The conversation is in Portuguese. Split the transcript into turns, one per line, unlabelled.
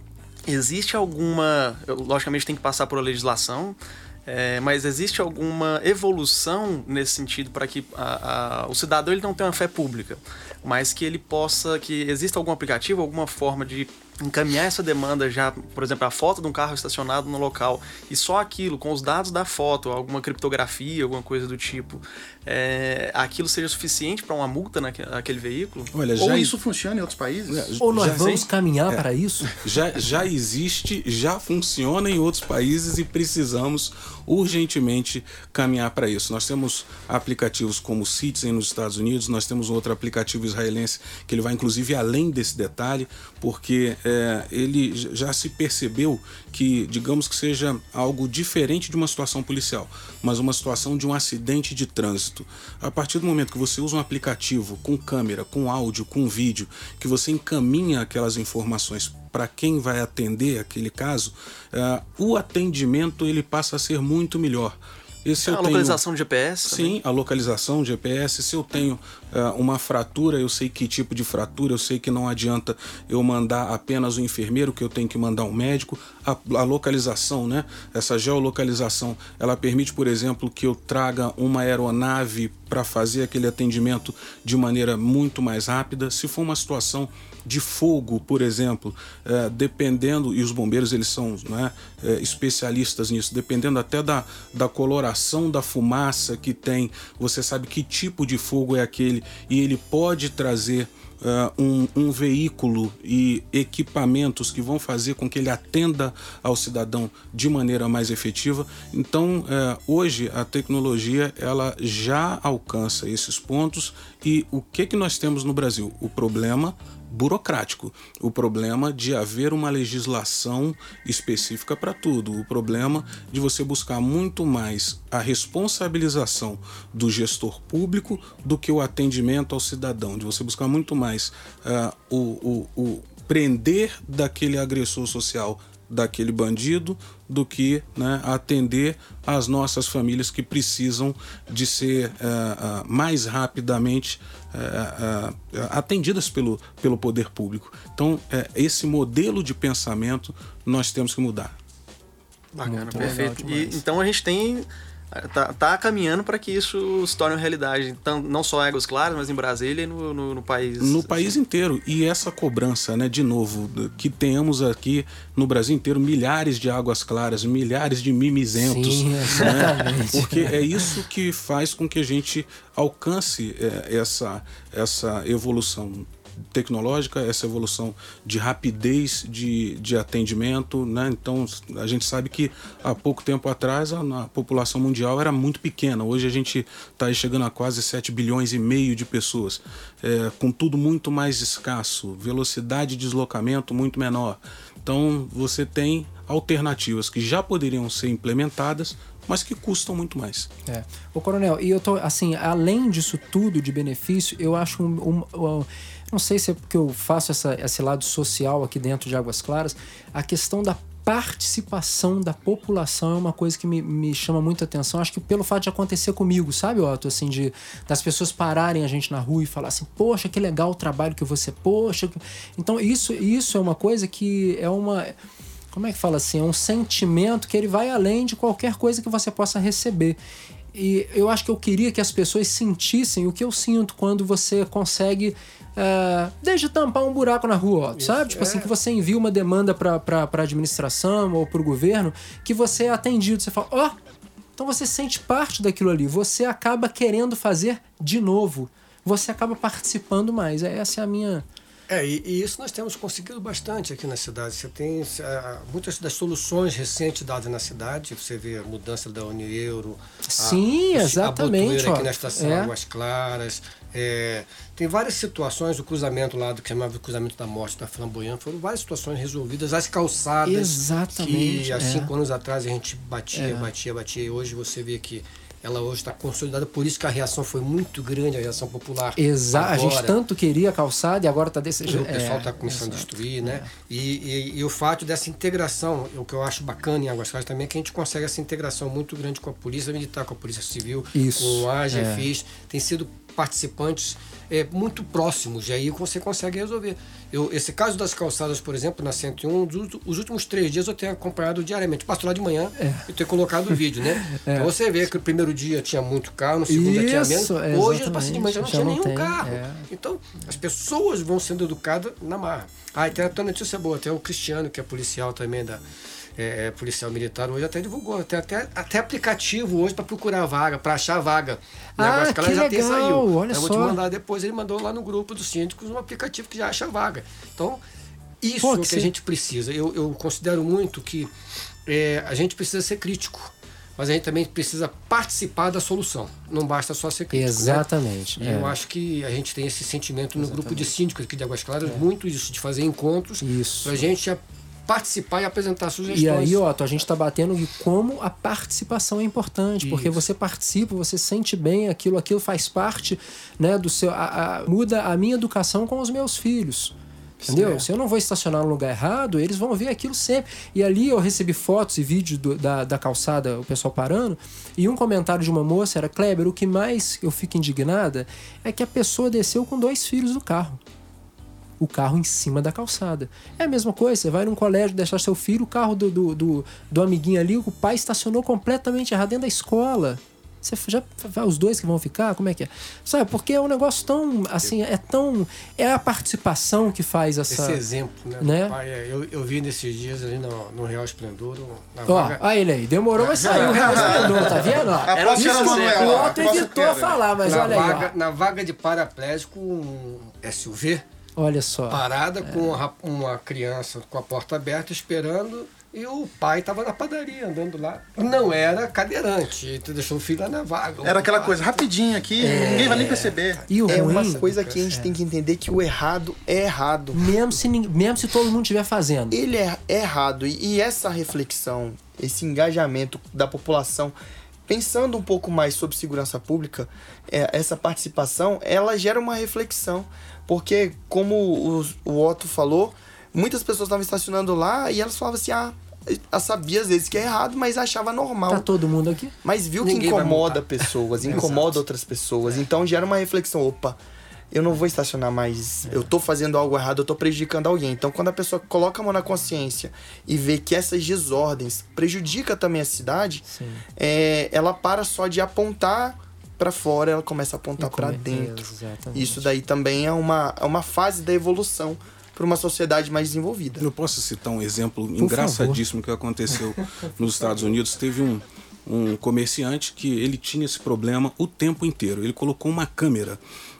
existe alguma. Logicamente tem que passar por a legislação, é, mas existe alguma evolução nesse sentido para que a- a- o cidadão ele não tenha uma fé pública, mas que ele possa. que exista algum aplicativo, alguma forma de encaminhar essa demanda já, por exemplo, a foto de um carro estacionado no local e só aquilo, com os dados da foto, alguma criptografia, alguma coisa do tipo, é, aquilo seja suficiente para uma multa naque- naquele veículo?
Olha,
Ou isso funciona em outros países?
Ou nós
já-
vamos
sim.
caminhar para isso?
já, já existe, já funciona em outros países e precisamos urgentemente caminhar para isso. Nós temos aplicativos como o Citizen nos Estados Unidos, nós temos outro aplicativo israelense que ele vai inclusive além desse detalhe, porque é, ele já se percebeu que, digamos que seja algo diferente de uma situação policial, mas uma situação de um acidente de trânsito. A partir do momento que você usa um aplicativo com câmera, com áudio, com vídeo, que você encaminha aquelas informações para quem vai atender aquele caso, eh, o atendimento ele passa a ser muito melhor. E se eu
a
tenho-
localização de GPS? também?
Sim, a localização GPS. Se eu tenho eh, uma fratura, eu sei que tipo de fratura, eu sei que não adianta eu mandar apenas o enfermeiro, que eu tenho que mandar um médico. A, a localização, né? Essa geolocalização, ela permite, por exemplo, que eu traga uma aeronave para fazer aquele atendimento de maneira muito mais rápida. Se for uma situação de fogo, por exemplo, eh, dependendo, e os bombeiros eles são né, eh, especialistas nisso, dependendo até da, da coloração da fumaça que tem, você sabe que tipo de fogo é aquele e ele pode trazer eh, um, um veículo e equipamentos que vão fazer com que ele atenda ao cidadão de maneira mais efetiva. Então, eh, hoje a tecnologia ela já alcança esses pontos e o que que nós temos no Brasil? O problema burocrático, o problema de haver uma legislação específica para tudo, o problema de você buscar muito mais a responsabilização do gestor público do que o atendimento ao cidadão, de você buscar muito mais ah, o, o, o prender daquele agressor social daquele bandido do que né, atender as nossas famílias que precisam de ser ah, ah, mais rapidamente ah, atendidas pelo, pelo poder público. Então, esse modelo de pensamento nós temos que mudar.
Bacana,
Muito
perfeito. E, então a gente tem. Tá, tá caminhando para que isso se torne uma realidade. Então, não só em Águas Claras, mas em Brasília e no, no, no país.
No país inteiro. E essa cobrança, né, de novo, que tenhamos aqui no Brasil inteiro milhares de águas claras, milhares de mimizentos.
Sim,
né? Porque é isso que faz com que a gente alcance é, essa, essa evolução tecnológica, essa evolução de rapidez de, de atendimento. Né? Então, a gente sabe que há pouco tempo atrás a, a população mundial era muito pequena. Hoje a gente está chegando a quase 7 bilhões e meio de pessoas, é, com tudo muito mais escasso, velocidade de deslocamento muito menor. Então, você tem alternativas que já poderiam ser implementadas, mas que custam muito mais.
É. O coronel, e eu tô assim, além disso tudo de benefício, eu acho um, um, um não sei se é porque eu faço essa, esse lado social aqui dentro de Águas Claras, a questão da participação da população é uma coisa que me, me chama muita atenção. Acho que pelo fato de acontecer comigo, sabe, Otto? Assim, de das pessoas pararem a gente na rua e falar assim, poxa, que legal o trabalho que você, poxa. Então, isso, isso é uma coisa que é uma como é que fala assim? É um sentimento que ele vai além de qualquer coisa que você possa receber. E eu acho que eu queria que as pessoas sentissem o que eu sinto quando você consegue. Uh, desde tampar um buraco na rua, Isso, sabe? Tipo assim, é. assim, que você envia uma demanda para a administração ou para o governo, que você é atendido. Você fala, ó, oh! então você sente parte daquilo ali. Você acaba querendo fazer de novo. Você acaba participando mais. Essa é a minha,
é, e, e, isso nós temos conseguido bastante aqui na cidade. Você tem muitas das soluções recentes dadas na cidade, você vê a mudança da Unieuro,
Sim, a, exatamente.
A aqui na estação é. Águas Claras. É, tem várias situações, o cruzamento lá do que chamava o cruzamento da morte da Flamboyant, foram várias situações resolvidas, as calçadas
Exatamente,
que há é. cinco anos atrás a gente batia, é. batia, batia, e hoje você vê que ela hoje está consolidada, por isso que a reação foi muito grande, a reação popular.
Exato, a gente tanto queria calçada e agora está desse
jeito. O pessoal está é, começando exato. a destruir, né? É. E, e, e, o fato dessa integração, o que eu acho bacana em Águas Claras também é que a gente consegue essa integração muito grande com a Polícia Militar, com a Polícia Civil,
isso,
com a AGFIS, é. tem sido participantes é, muito próximos, e aí você consegue resolver. Eu, esse caso das calçadas, por exemplo, na 101, os últimos três dias eu tenho acompanhado diariamente. Passo lá de manhã é. e tenho colocado o vídeo, né? É. Então você vê que o primeiro dia tinha muito carro, no segundo
Isso,
já tinha menos.
É,
Hoje eu passei de manhã já não já tinha não nenhum
tem,
carro.
É.
Então as pessoas vão sendo educadas na marra. Ah, e tem a notícia boa, tem o Cristiano, que é policial também da é, é, policial militar hoje até divulgou. Tem até, até aplicativo hoje para procurar vaga, para achar vaga.
Ah, que que já legal, saiu. Olha
eu
só.
vou te mandar depois. Ele mandou lá no grupo dos síndicos um aplicativo que já acha vaga. Então, isso Pô, que, que a gente precisa. Eu, eu considero muito que é, a gente precisa ser crítico mas a gente também precisa participar da solução. Não basta só ser crítico.
Né? Exatamente.
Né? É. Eu acho que a gente tem esse sentimento no Exatamente. grupo de síndicos aqui de Águas Claras, é. muito isso, de fazer encontros para a gente participar e apresentar sugestões.
E aí, Otto, a gente está batendo em como a participação é importante, Isso. porque você participa, você sente bem aquilo, aquilo faz parte né, do seu. A, a, muda a minha educação com os meus filhos. Entendeu? Certo. Se eu não vou estacionar no lugar errado, eles vão ver aquilo sempre. E ali eu recebi fotos e vídeos do, da, da calçada, o pessoal parando, e um comentário de uma moça era: Kleber, o que mais eu fico indignada é que a pessoa desceu com dois filhos do carro o carro em cima da calçada. É a mesma coisa, você vai num colégio deixar seu filho, o carro do, do, do, do amiguinho ali, o pai estacionou completamente errado dentro da escola. Você já os dois que vão ficar? Como é que é? Sabe, porque é um negócio tão assim, é tão é a participação que faz essa
esse exemplo, né? né? Pai, é, eu, eu vi nesses dias ali no, no Real Esplendor, na
Ó, vaga... olha ele aí, demorou, mas saiu o Real Esplendor, tá vendo?
Era isso,
o outro evitou falar, mas
na
olha
vaga,
aí,
ó. Na vaga de paraplégico um SUV,
Olha só.
Parada é. com uma criança com a porta aberta esperando e o pai estava na padaria andando lá. Não era cadeirante, tu deixou o filho lá na vaga.
Era aquela coisa rapidinho aqui, é... ninguém vai nem perceber.
E o é ruim, uma coisa que a gente é. tem que entender que o errado é errado.
Mesmo se, mesmo se todo mundo estiver fazendo.
Ele é errado. E, e essa reflexão, esse engajamento da população pensando um pouco mais sobre segurança pública, é, essa participação, ela gera uma reflexão. Porque, como o, o Otto falou, muitas pessoas estavam estacionando lá e elas falavam assim: ah, sabia às vezes que é errado, mas achava normal.
Tá todo mundo aqui?
Mas viu Ninguém que incomoda pessoas, incomoda outras pessoas. Então gera uma reflexão: opa, eu não vou estacionar mais, é. eu tô fazendo algo errado, eu tô prejudicando alguém. Então quando a pessoa coloca a mão na consciência e vê que essas desordens prejudicam também a cidade, é, ela para só de apontar para fora, ela começa a apontar para dentro. Exatamente. Isso daí também é uma, é uma fase da evolução para uma sociedade mais desenvolvida.
Eu posso citar um exemplo Por engraçadíssimo favor. que aconteceu nos Estados Unidos. Teve um, um comerciante que ele tinha esse problema o tempo inteiro. Ele colocou uma câmera